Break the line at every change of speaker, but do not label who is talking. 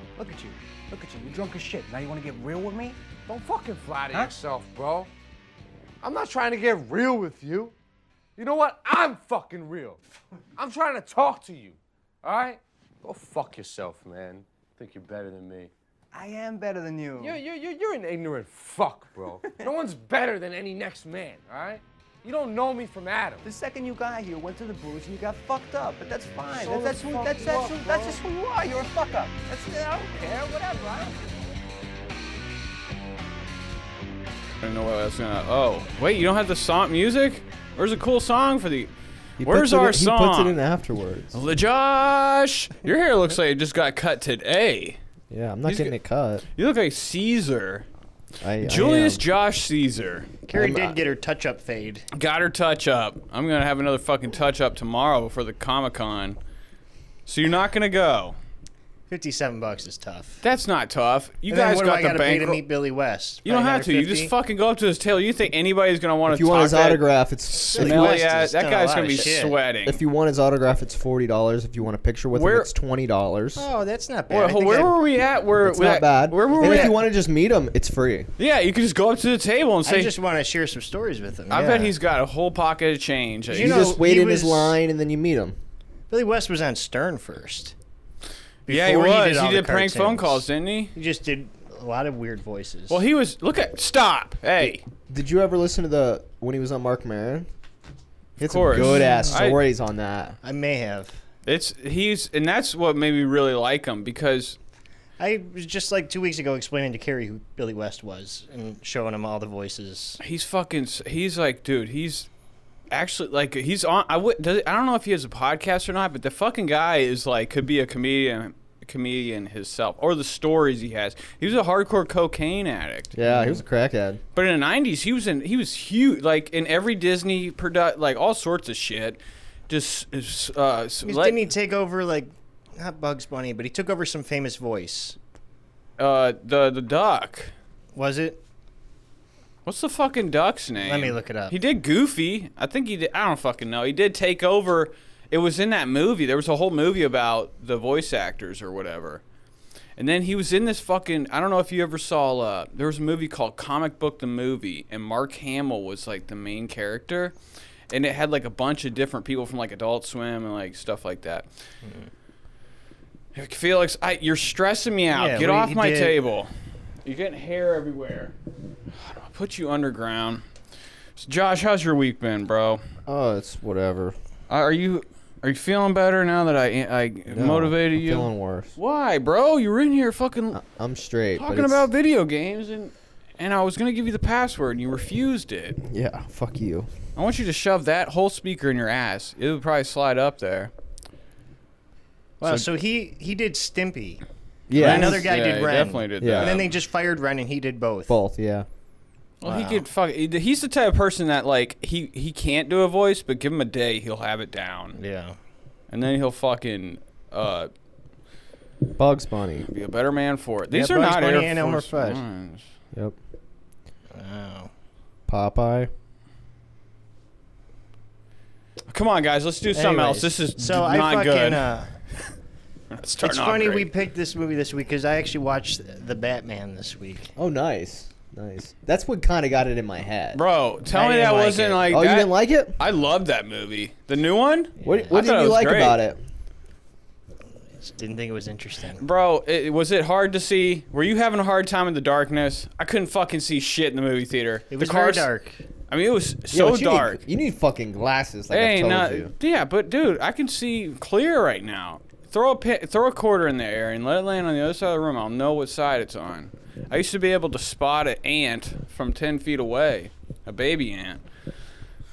Look at you. Look at you. You're drunk as shit. Now you want to get real with me?
Don't fucking flatter
Huh?
yourself, bro. I'm not trying to get real with you. You know what? I'm fucking real. I'm trying to talk to you. All right? Go fuck yourself, man. Think you're better than me.
I am better than you.
You're, you're, you're, you're an ignorant fuck, bro. no one's better than any next man, all right? You don't know me from Adam.
The second you got here, went to the booze and you got fucked up. But that's fine.
So
That- that's who.
fucked
That's that's
up,
who,
bro.
that's just who you are. You're a fuck up. That's I don't care. Whatever. I don't
I don't know what I was gonna. Oh, wait, you don't have the song music? Where's a cool song for the? Where's
puts it
our
in,
song? Oh.
He puts it in afterwards.
LaJosh, your hair looks like it just got cut today.
Yeah, I'm not
He's
getting
go-
it cut.
You look like Caesar,
I,
Julius
I am.
Josh Caesar.
Carrie
uh,
did get her touch up fade.
Got her touch up. I'm gonna have another fucking touch up tomorrow for the Comic Con. So you're not gonna go.
57 bucks is tough.
That's not tough. You
then
guys
what
got
do I
the
gotta pay to
bankroll.
meet Billy West?
You don't
Probably
have to. You
150?
just fucking go up to his tail. You think anybody's gonna want to?
If you want his autograph, it's
smelly
West
ass.
has
That
done a
guy's
lot
gonna
of
be
shit.
sweating.
if you want his autograph, it's forty dollars. If you want a picture with
Where-
him, it's twenty dollars.
Oh, that's not bad.
Where,
I think
where
I-
were we at? Where
it's not bad.
Where were
and
we?
if
at?
you want to just meet him, it's free.
yeah, you could just go up to the table and say.
I just want to share some stories with him.
I bet
yeah.
he's got a whole pocket of change.
You,
know,
just wait
he
in his
was-
line and then you meet him.
Billy West was on Stern first.
yeah, he
before
was.
he
He
did
did,
all the
prank phone
cartoons.
calls, didn't he?
He just did a lot of weird voices.
Well, he was. Look at. Stop. Hey.
Did you ever listen to the when he was on Mark Maron? He had some
course.
good ass
I-
stories on that.
I may have.
It's he's and that's what made me really like him because
I was just like two weeks ago explaining to Carrie who Billy West was and showing him all the voices.
he's fucking s- he's like dude he's actually like he's on I would does, I don't know if he has a podcast or not but the fucking guy is like could be a comedian comedian himself or the stories he has he was a hardcore cocaine addict
Yeah, he was a crackhead.
But in the nineties, he was in he was huge, like in every Disney product, like all sorts of shit. Just uh, s-
He-
let-
Didn't he take over like not Bugs Bunny, but he took over some famous voice?
uh, the the duck.
Was it?
What's the fucking duck's name?
Let me look it up.
He did Goofy. I think he did. I don't fucking know. He did take over. It was in that movie. There was a whole movie about the voice actors or whatever. And then he was in this fucking. I don't know if you ever saw. Uh, there was a movie called Comic Book the Movie, and Mark Hamill was like the main character, and it had like a bunch of different people from like Adult Swim and like stuff like that. Felix, I, you're stressing me out.
Yeah,
Get
what he-
off
he
my
did-
table. You're getting hair everywhere. I'll put you underground. So Josh, how's your week been, bro? Uh,
Oh, it's whatever.
Are you are you feeling better now that I I
No,
motivated
I'm
you?
Feeling Uh, worse.
Why, bro? You were in here fucking
I'm straight. but
talking
it's-
about video games and and I was gonna give you the password and you refused it.
yeah. Fuck you.
I want you to shove that whole speaker in your ass. It would probably slide up there.
Wow. So, he he did Stimpy,
Yeah.
Another guy
yeah,
did
he
Ren.
Definitely did.
Yeah.
that.
and then they just fired Ren, and he did both.
both. Yeah.
Well, he could fuck. He's the type of person that like he he can't do a voice, but give him a day, he'll have it down,
Yeah.
and then he'll fucking uh,
Bugs Bunny.
be a better man for it. These
Yeah,
are
Bugs
not
Bunny
Air
and Elmer
Force
Fudd.
Ones.
Yep.
Wow.
Popeye.
Come on, guys, let's do something else.
Anyways,
This is
so
not
I fucking,
good.
Uh,
it's
it's
starting off
funny we
great.
picked this movie this week because I actually watched the Batman this week.
Oh, nice. Nice. That's what kind of got it in my head.
bro. Tell
I
me
didn't
that
like
wasn't
it.
like.
oh,
that.
you didn't like it?
I loved that movie. The new one,
What,
I
what
thought
did
it
you
was
like
great.
about it?
Just didn't think it was interesting.
bro. It, was it hard to see? Were you having a hard time in the darkness? I couldn't fucking see shit in the movie theater.
It was
the
very
cars,
dark.
I mean, it was
Yeah,
so
but you need-
dark.
you need fucking glasses, like
Hey,
I told
not-
you.
Yeah, but dude, I can see clear right now. Throw a pi- throw a quarter in the air and let it land on the other side of the room. I'll know what side it's on. I used to be able to spot an ant from ten feet away, a baby ant.